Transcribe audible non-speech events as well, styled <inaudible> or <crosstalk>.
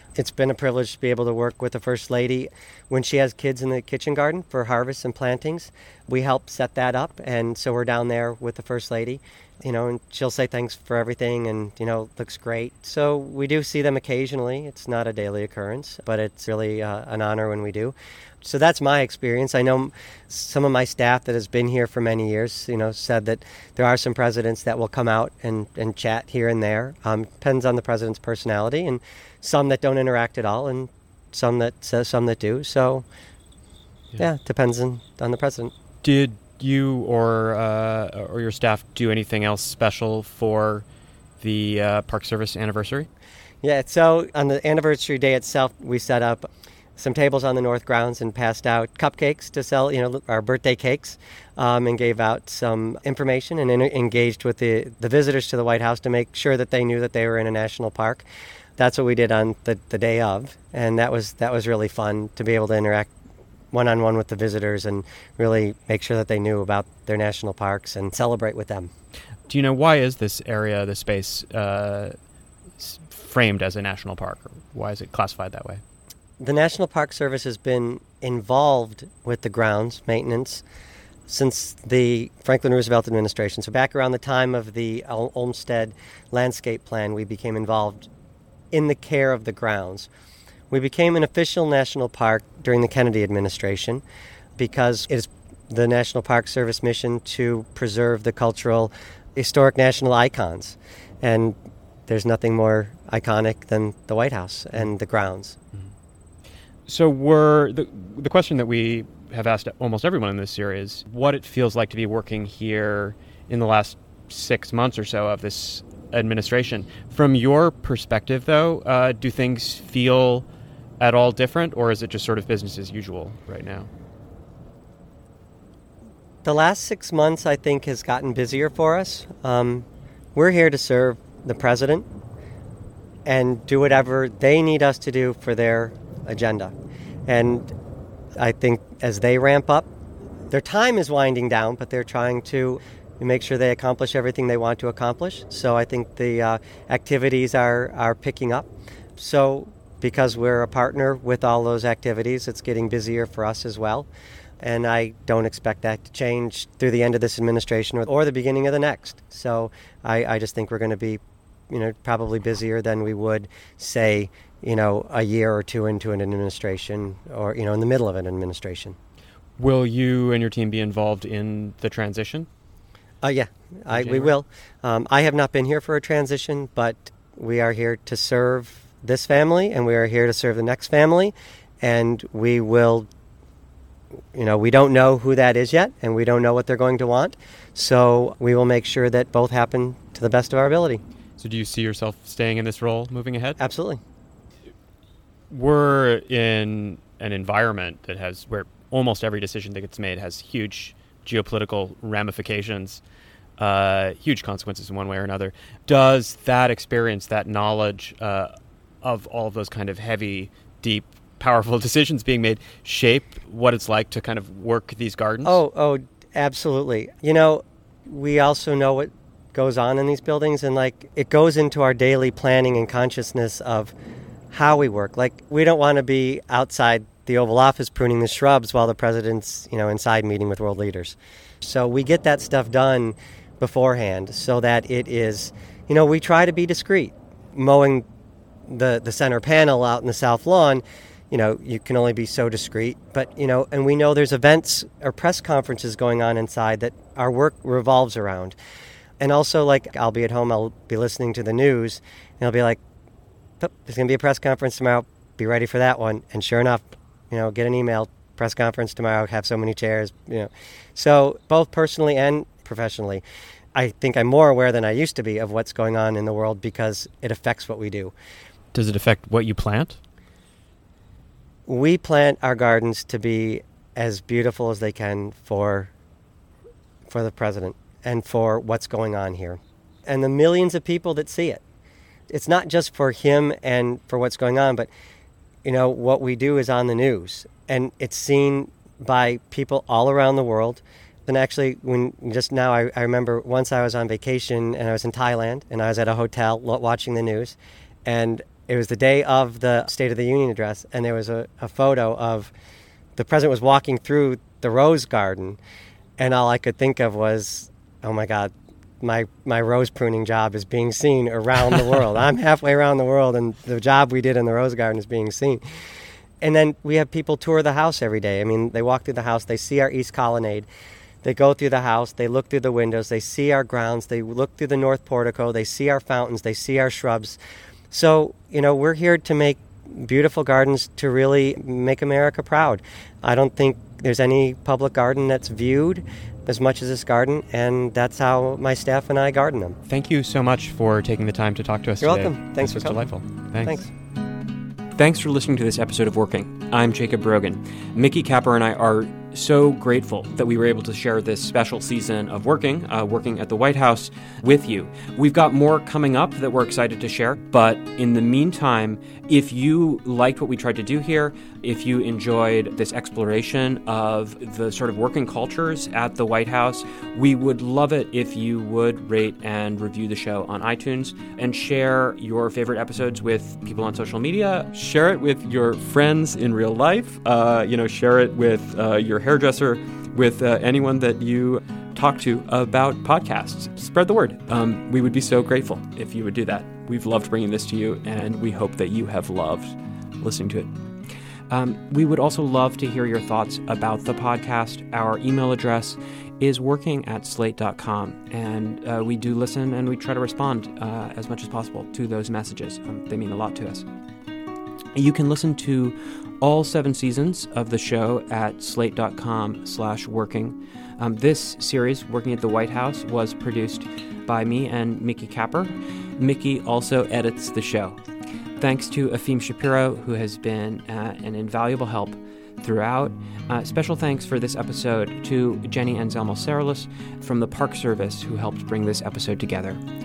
It's been a privilege to be able to work with the First Lady when she has kids in the kitchen garden for harvests and plantings. We help set that up, and so we're down there with the First Lady, you know, and she'll say thanks for everything and, you know, looks great. So we do see them occasionally. It's not a daily occurrence, but it's really uh, an honor when we do. So that's my experience. I know some of my staff that has been here for many years, you know, said that there are some presidents that will come out and, and chat here and there. Um, depends on the president's personality, and some that don't interact at all, and some that uh, some that do. So, yeah, yeah depends on, on the president. Did you or uh, or your staff do anything else special for the uh, Park Service anniversary? Yeah, so on the anniversary day itself, we set up some tables on the north grounds and passed out cupcakes to sell, you know, our birthday cakes, um, and gave out some information and in- engaged with the, the visitors to the White House to make sure that they knew that they were in a national park. That's what we did on the, the day of, and that was that was really fun to be able to interact one on one with the visitors and really make sure that they knew about their national parks and celebrate with them. Do you know why is this area, this space, uh, framed as a national park? Why is it classified that way? the National Park Service has been involved with the grounds maintenance since the Franklin Roosevelt administration. So, back around the time of the Olmsted Landscape Plan, we became involved in the care of the grounds. We became an official national park during the Kennedy administration because it is the National Park Service mission to preserve the cultural, historic national icons. And there's nothing more iconic than the White House and the grounds. Mm-hmm. So we're the the question that we have asked almost everyone in this series what it feels like to be working here in the last six months or so of this administration. From your perspective, though, uh, do things feel at all different, or is it just sort of business as usual right now? The last six months, I think, has gotten busier for us. Um, we're here to serve the president and do whatever they need us to do for their agenda. And I think as they ramp up, their time is winding down, but they're trying to make sure they accomplish everything they want to accomplish. So I think the uh, activities are, are picking up. So because we're a partner with all those activities, it's getting busier for us as well. And I don't expect that to change through the end of this administration or, or the beginning of the next. So I, I just think we're going to be, you know, probably busier than we would, say, you know, a year or two into an administration or, you know, in the middle of an administration. Will you and your team be involved in the transition? Uh, yeah, I, we will. Um, I have not been here for a transition, but we are here to serve this family and we are here to serve the next family. And we will, you know, we don't know who that is yet and we don't know what they're going to want. So we will make sure that both happen to the best of our ability. So do you see yourself staying in this role moving ahead? Absolutely we're in an environment that has where almost every decision that gets made has huge geopolitical ramifications, uh, huge consequences in one way or another. Does that experience, that knowledge uh, of all of those kind of heavy, deep, powerful <laughs> decisions being made, shape what it's like to kind of work these gardens? Oh, oh, absolutely. You know, we also know what goes on in these buildings, and like it goes into our daily planning and consciousness of how we work. Like we don't want to be outside the Oval Office pruning the shrubs while the president's, you know, inside meeting with world leaders. So we get that stuff done beforehand so that it is, you know, we try to be discreet. Mowing the the center panel out in the south lawn, you know, you can only be so discreet. But you know, and we know there's events or press conferences going on inside that our work revolves around. And also, like, I'll be at home, I'll be listening to the news, and I'll be like, "There's going to be a press conference tomorrow. Be ready for that one." And sure enough, you know, get an email press conference tomorrow. Have so many chairs. You know, so both personally and professionally, I think I'm more aware than I used to be of what's going on in the world because it affects what we do. Does it affect what you plant? We plant our gardens to be as beautiful as they can for for the president and for what's going on here and the millions of people that see it. It's not just for him and for what's going on, but you know what we do is on the news. And it's seen by people all around the world. And actually, when just now, I, I remember once I was on vacation and I was in Thailand and I was at a hotel watching the news, and it was the day of the State of the Union address, and there was a, a photo of the president was walking through the rose garden, and all I could think of was, oh my God, my my rose pruning job is being seen around the world. I'm <laughs> halfway around the world, and the job we did in the rose garden is being seen. And then we have people tour the house every day. I mean, they walk through the house, they see our east colonnade, they go through the house, they look through the windows, they see our grounds, they look through the north portico, they see our fountains, they see our shrubs. So, you know, we're here to make beautiful gardens to really make America proud. I don't think there's any public garden that's viewed as much as this garden, and that's how my staff and I garden them. Thank you so much for taking the time to talk to us You're today. welcome. Thanks this for was coming. delightful. Thanks. Thanks. Thanks for listening to this episode of Working. I'm Jacob Brogan. Mickey Capper and I are so grateful that we were able to share this special season of Working, uh, working at the White House with you. We've got more coming up that we're excited to share, but in the meantime, if you liked what we tried to do here, if you enjoyed this exploration of the sort of working cultures at the White House, we would love it if you would rate and review the show on iTunes and share your favorite episodes with people on social media. Share it with your friends in real life. Uh, you know, share it with uh, your hairdresser, with uh, anyone that you talk to about podcasts. Spread the word. Um, we would be so grateful if you would do that. We've loved bringing this to you, and we hope that you have loved listening to it. Um, we would also love to hear your thoughts about the podcast. Our email address is working at slate.com, and uh, we do listen and we try to respond uh, as much as possible to those messages. Um, they mean a lot to us. You can listen to all seven seasons of the show at slate.com slash working. Um, this series, Working at the White House, was produced by me and Mickey Capper. Mickey also edits the show. Thanks to Afim Shapiro, who has been uh, an invaluable help throughout. Uh, special thanks for this episode to Jenny Anzelmo-Sarles from the Park Service, who helped bring this episode together.